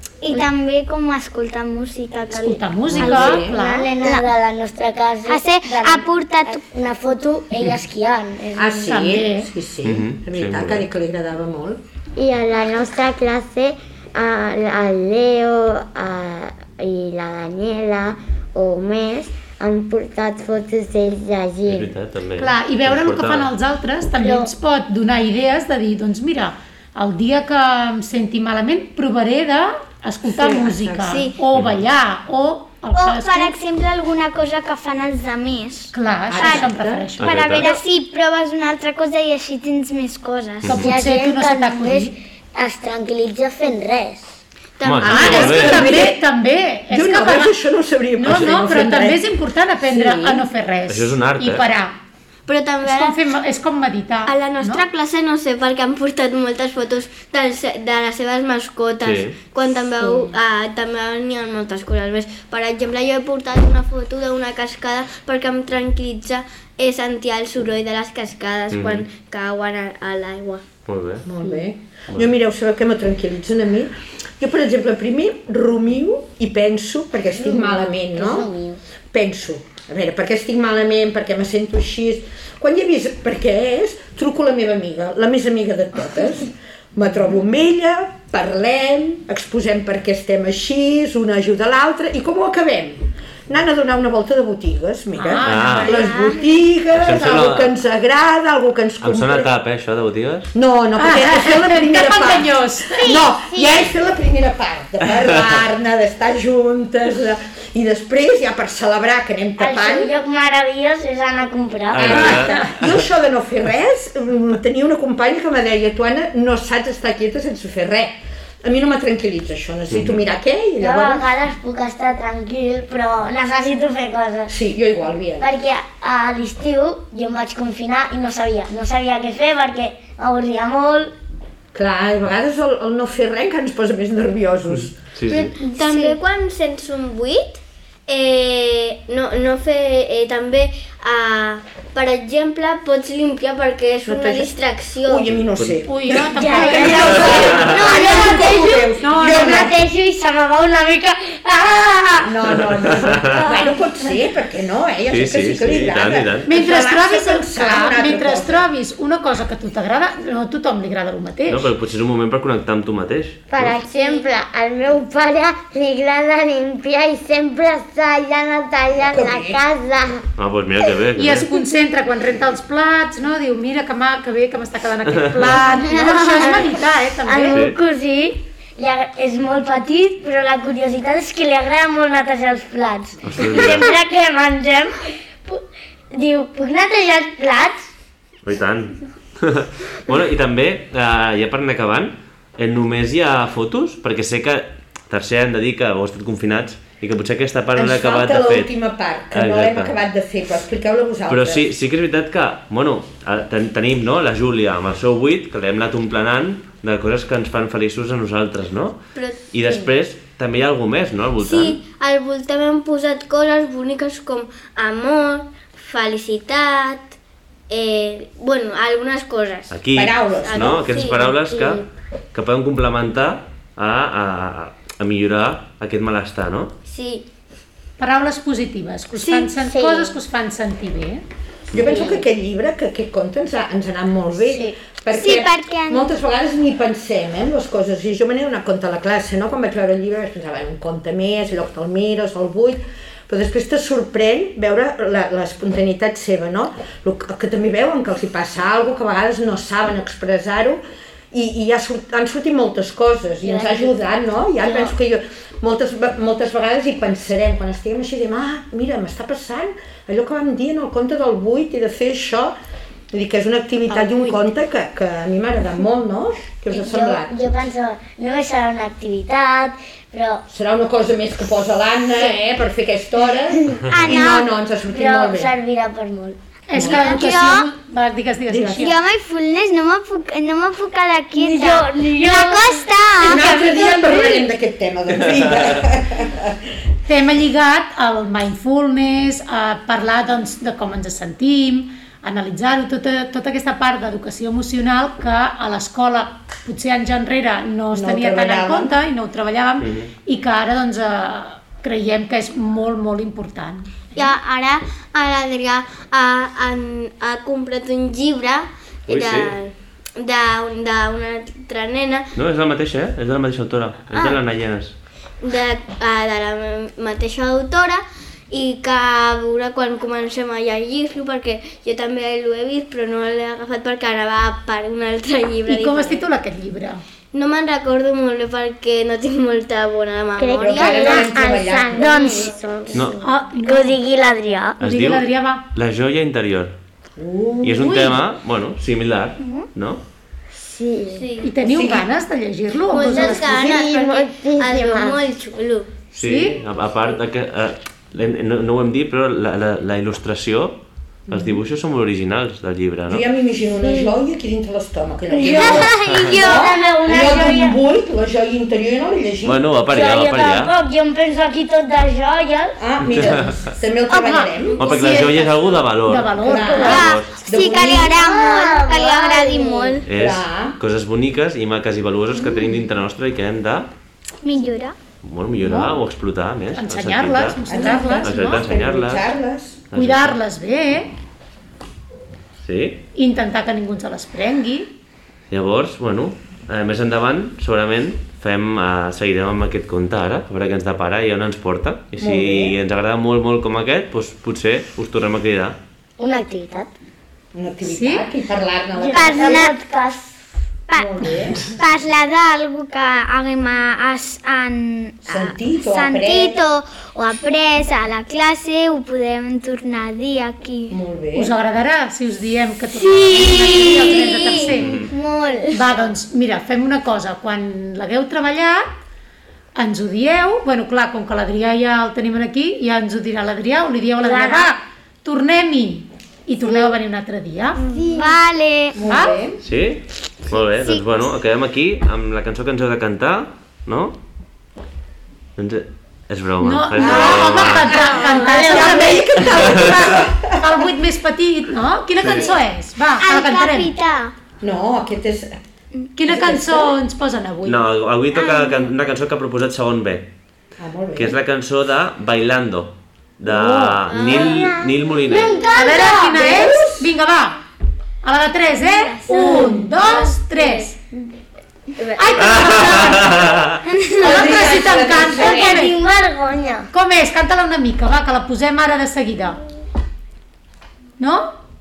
i també com escoltar música. Que li... escoltar música, Molt bé. clar. Una nena de la nostra casa... Ah, Ha, ser, de la- eh, ha portat Una foto, ella esquiant. És Ah, sí? També. Sí, sí. Mhm, La sí, veritat, molt que, bé. li- que li agradava molt. I a la nostra classe, a- el Leo a, i la Daniela o més han portat fotos d'ells És llegint. veritat, també. Clar, i veure el que Important. fan els altres també ens pot donar idees de dir, doncs mira, el dia que em senti malament provaré d'escoltar Sí, sí, música, sí. o ballar, o el o, que per escolti. exemple, alguna cosa que fan els altres. Clar, això és el que em refereixo. Per a Exacte. veure si proves una altra cosa i així tens més coses. Que Hi ha potser tu gent no que se t'ha només acudit. es tranquil·litza fent res. Home, Ah, això és molt que bé. també, també. És Jo que no, per- veus, això no ho sabria. no, potser no, però fem també res. és important aprendre Sí. a no fer res. Això és un art, I eh? parar. Però també És a com, la, fer, és com meditar. a la nostra No? classe no sé perquè han portat moltes fotos del, se- de les seves mascotes. Sí. Quan també, sí. uh, també n'hi ha moltes coses més. Per exemple, jo he portat una foto d'una cascada perquè em tranquil·litza eh, sentir el soroll de les cascades Mhm. mm. quan cauen a, a l'aigua. Molt bé. Molt bé. Jo mireu, sabeu què me tranquil·litzen a mi? Jo, per exemple, primer rumio i penso, perquè estic malament, no? Penso. A veure, per què estic malament, per què me sento així... Quan ja he vist per què és, truco la meva amiga, la més amiga de totes. Me trobo amb ella, parlem, exposem per què estem així, una ajuda l'altra, i com ho acabem? Anant a donar una volta de botigues, mira. Ah. les botigues, Això em sembla- algú que ens agrada, algú que ens Em compra... sona a tap, eh, això de botigues? No, no, perquè ah, fer la primera cap part. enganyós. no, ja és fer la primera part, de parlar-ne, d'estar juntes, de... i després ja per celebrar que anem El seu tapant. lloc meravellós és anar a comprar. Ah, Exacte. Jo això de no fer res, mm, tenia una companya que me deia, tu Anna, no saps estar quieta sense fer res. A mi no me tranquil·litza això, necessito mirar què i Jo a llavors... vegades puc estar tranquil, però necessito fer coses. Sí, jo igual, Biel. Perquè a l'estiu jo em vaig confinar i no sabia, no sabia què fer perquè m'avorria molt. Clar, a vegades el, el no fer res encara ens posa més nerviosos. Sí, sí. També quan sents un buit, eh, no, no fer... Eh, també, eh, per exemple, pots limpiar perquè és No una t'has- distracció. Ui, a mi no ho sé. Ui, jo tampoc. ja ho sé. No, jo Com ho netejo, veus? No, jo no, no. netejo i se me va una mica Ah! No, no, no. no. bueno, pot ser, perquè no, eh? Jo Sí, sé que sí, sí que li sí, i tant, agrada. i tant. Mentre Però abans trobis, de el, pensar en una clar, altra mentre cosa. trobis una cosa que a tu t'agrada, no a tothom li agrada el mateix. No, però potser és un moment per connectar amb tu mateix. Per exemple, al meu pare li agrada limpiar i sempre està allà tallant la casa. Ah, doncs mira que bé. Que I bé. es concentra quan renta els plats, no? Diu, mira que, mà, que bé que m'està quedant aquest plat. No, això és meditar, eh, El també. meu cosí li agra- és molt petit, però la curiositat és que li agrada molt netejar els plats. Ostres, I mira. sempre que mengem, pu- diu, puc netejar els plats? Oh, I tant. bueno, i també, eh, ja per anar acabant, eh, només hi ha fotos, perquè sé que tercer han de dir que heu estat confinats i que potser aquesta part no Ens l'he acabat falta de fer. l'última part, que no l'hem Exacte. acabat de fer, però expliqueu-la vosaltres. Però sí, sí que és veritat que, bueno, eh, ten tenim, no?, la Júlia amb el seu 8, que l'hem anat omplenant de coses que ens fan feliços a nosaltres, no? Però- I després també hi ha alguna més, no?, al voltant. Sí, al voltant hem posat coses boniques com amor, felicitat, eh, bueno, algunes coses. Aquí, Paraules, no? no? Aquestes Sí, paraules sí. que, que poden complementar a, a, a- a millorar aquest malestar, no? Sí, Paraules positives, que us fan sen- sí. coses que us fan sentir bé. Jo penso que aquest llibre, que aquest conte, ens ha, ens ha anat molt bé. Sí. Perquè, Sí, perquè- moltes vegades ni pensem eh, en les coses. I jo me n'he donat compte a la classe, no? Quan vaig veure el llibre vaig pensar, bueno, un conte més, allò que te'l mires, el bull... Però després te sorprèn veure la- l'espontaneïtat seva, no? El que, que també veuen que els hi passa alguna que a vegades no saben expressar-ho i, i ha sort, han sortit moltes coses i ens ha ajudat, no? I ara penso que jo moltes, ve- moltes vegades hi pensarem quan estiguem així, diem, ah, mira, m'està passant allò que vam dir en el conte del buit i de fer això, vull dir que és una activitat i un conte que, que a mi m'ha agradat molt, no? Què us ha Jo, semblat? jo penso, només serà una activitat, però... Serà una cosa més que posa l'Anna, eh, per fer aquesta hora. Ah, I no, no, ens ha sortit però molt bé. servirà per molt. És que l'educació... Va, digues, digues, Digues. gràcies. Jo amb el fullness no me puc, no me puc quedar quieta. jo, ni jo. Me costa. Un altre dia parlarem d'aquest tema, doncs. Tema lligat al mindfulness, a parlar doncs, de com ens sentim, analitzar-ho, tota, tota aquesta part d'educació emocional que a l'escola potser anys enrere no es No no tenia ho tant en treballàvem. compte i no ho treballàvem i que ara doncs, eh, creiem que és molt, molt important. i a- ara l'Adrià ha, han- ha comprat un llibre Ui, de- sí. d'un- d'una altra nena No, és la mateixa, eh? És de la mateixa autora. És Ah. de la Nayenas. de, a- de la me- mateixa autora i que a veure quan comencem a llegir-lo perquè jo també l'ho he vist però no l'he agafat perquè ara va per un altre llibre I com es diferent. titula aquest llibre? No me'n recordo molt bé perquè no tinc molta bona Crec memòria. que era l'hem al treballat. Sant Doncs, No, Ah, que ho digui l'Adrià. Ho es digui diu l'Adrià, va. La joia interior. Uh, I és un tema, bueno, similar, no? Sí. I teniu sí. ganes de llegir-lo? o us Moltes les- ganes, Sí, perquè es veu moltíssimes. molt xulo. Sí? Sí? A, a part de que... eh, l'hem- no, no ho hem dit, però la, la, la il·lustració, Mm. els dibuixos són molt originals del llibre, Jo no? ja m'imagino una joia aquí dintre l'estómac. allò que- I jo també una Allò joia. d'un buit, la joia interior, jo no l'he llegit. Bueno, va per allà, va Joia per allà. tampoc, jo em penso aquí tot de joies. Ah, mira, doncs, també el treballarem. Home, Ah, perquè la joia és algú de valor. De valor. Clar. clar. Sí, que li agrada molt, que li agradi Ah, molt. És Clar. coses boniques i maques i valuoses que tenim dintre nostra i que hem de Millora. bueno, millorar o explotar més. el Ensenyar-les, sentit de- mostrar-les, Exacte, no? ensenyar-les. Utilitzar-les. Cuidar-les bé, Sí. intentar que ningú ens les prengui. Llavors, bueno, eh, més endavant, segurament, fem, eh, seguirem amb aquest conte ara, a veure què ens depara i on ens porta. I si ens agrada molt, molt com aquest, doncs potser us tornem a cridar. Una activitat. Una activitat i parlar-ne. a la- Parlar, Molt bé. parlar d'algú que haguem a- as- en- a- Sentit o sentit o, o après a la classe, ho podem tornar a dir aquí. Molt bé. Us agradarà si us diem que sí! Mm. Molt. Va, doncs, mira, fem una cosa. Quan l'hagueu treballat, ens ho dieu. bueno, clar, com que l'Adrià ja el tenim aquí, ja ens ho dirà l'Adrià, o li dieu a l'Adrià, va, tornem-hi! I torneu a venir un altre dia. Vale. Va? Sí? Molt bé, doncs bueno, acabem aquí amb la cançó que ens heu de cantar, no? Doncs eh, és broma, No, és no, home, broma. cantar, cantar, cantar, el buit més petit, no? Quina cançó és? Va, que la El Ah, cantarem. capità. No, aquest és... ah, Quina cançó ens posen avui? No, avui toca can- una cançó que ha proposat segon B. molt bé. que és la cançó de Bailando, de Oh. Nil, Nil Moliner. A veure quina és. Vinga, va. A la de 3, eh? 1, 2, 3. Ai, Ah. que l'altra sí t'encanta. Com és? Tinc vergonya. Com és? Canta-la una mica, va, que la posem ara de seguida. No?